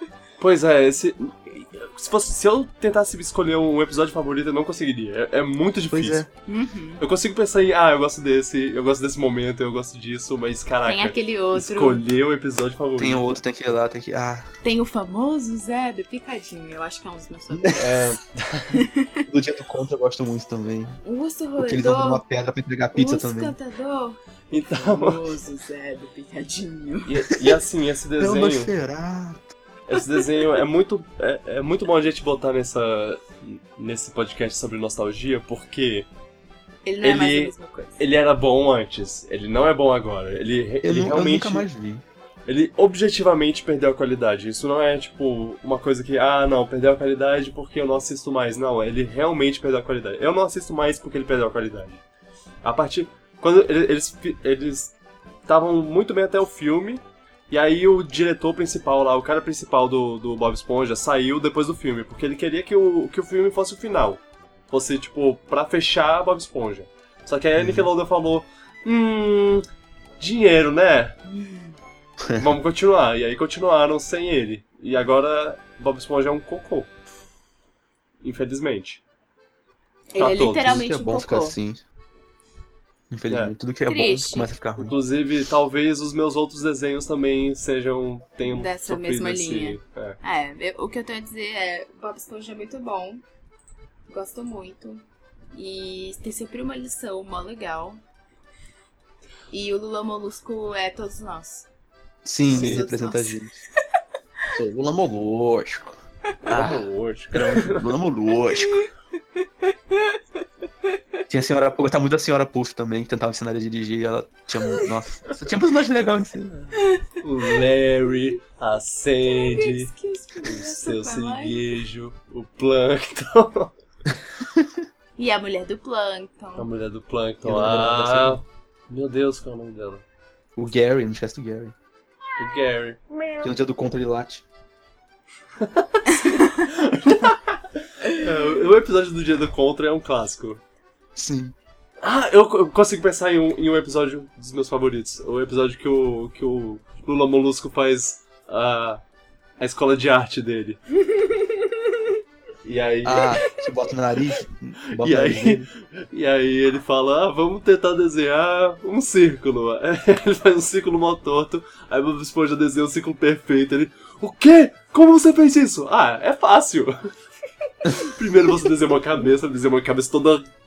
Pois é, esse. se, fosse, se eu tentasse escolher um episódio favorito, eu não conseguiria. É, é muito Pois difícil. é. Uhum. Eu consigo pensar em, ah, eu gosto desse, eu gosto desse momento, eu gosto disso, mas Ah, caraca, Tem aquele outro. escolher o episódio favorito. Tem um outro, tem aquele lá, tem que. Ah, Tem o famoso Zé do Picadinho. Eu acho que é um dos meus favoritos. do dia do contra eu gosto muito também. O urso Porque eles dão uma roedor. pedra pra entregar O pizza urso também. Tá cantador. Então, famoso Zé do Picadinho. e, e assim, esse Eu desenho. não será. Esse desenho é muito, é, é muito bom a gente botar nessa, nesse podcast sobre nostalgia, porque Ele não é mais a Ele- mesma coisa. ele era bom antes, ele não é bom agora. Ele, Eu, ele nu- eu realmente. nunca mais vi. Ele objetivamente perdeu a qualidade. Isso não é tipo uma coisa que, ah, não, perdeu a qualidade porque eu não assisto mais. Não, ele realmente perdeu a qualidade. Eu não assisto mais porque ele perdeu a qualidade. A partir. Quando ele- eles fi- eles estavam muito bem até o filme. E aí o diretor principal lá, o cara principal do, do Bob Esponja, saiu depois do filme, porque ele queria que o, que o filme fosse o final. Fosse, tipo, pra fechar Bob Esponja. Só que aí a Uhum. Nickelodeon falou. Hum. Dinheiro, né? Vamos continuar. E aí continuaram sem ele. E agora Bob Esponja é um cocô. Infelizmente. Ele é todos. Tudo literalmente que é um bom fica cocô. assim. Infelizmente, tudo que é Triste. bom começa a ficar ruim. Inclusive, talvez os meus outros desenhos também sejam. tenham Dessa sofrido mesma esse- linha. é. É, eu- o que eu tenho a dizer é, Bob Esponja é muito bom, gosto muito, e tem sempre uma lição mó legal. E o Lula Molusco é todos nós. Sim, Sim. ele representa a gente. Sou Lula é Molusco. Ah, Como hoje, cara. Lula é Molusco. Tinha a senhora, eu gostava muito da senhora Puff também, que tentava ensinar ele a dirigir. e Ela tinha. um- Nossa, só tinha um personagem legal em si. O Larry acende Excuse me, o essa seu foi lá. ciliejo, o Plankton. E a mulher do A Plankton. mulher do Eu Plankton. não lembro Ah, meu Deus, qual é o nome dela? O Gary, não esquece do Gary. O Gary. Que no dia do contra ele late. É, o o episódio do Dia do Contra é um clássico. Sim. Ah, eu co- eu consigo pensar em um, em um episódio dos meus favoritos. O episódio que o, que o Lula Molusco faz a, a escola de arte dele. E aí, Ah, que bota no nariz. Bota E no aí? nariz dele. e aí ele fala, ah, vamos tentar desenhar um círculo. Ele faz um círculo mal torto, aí o Bob Esponja desenha um círculo perfeito. Ele, o quê? Como você fez isso? Ah, é fácil. Primeiro você desenha uma cabeça, desenha uma cabeça toda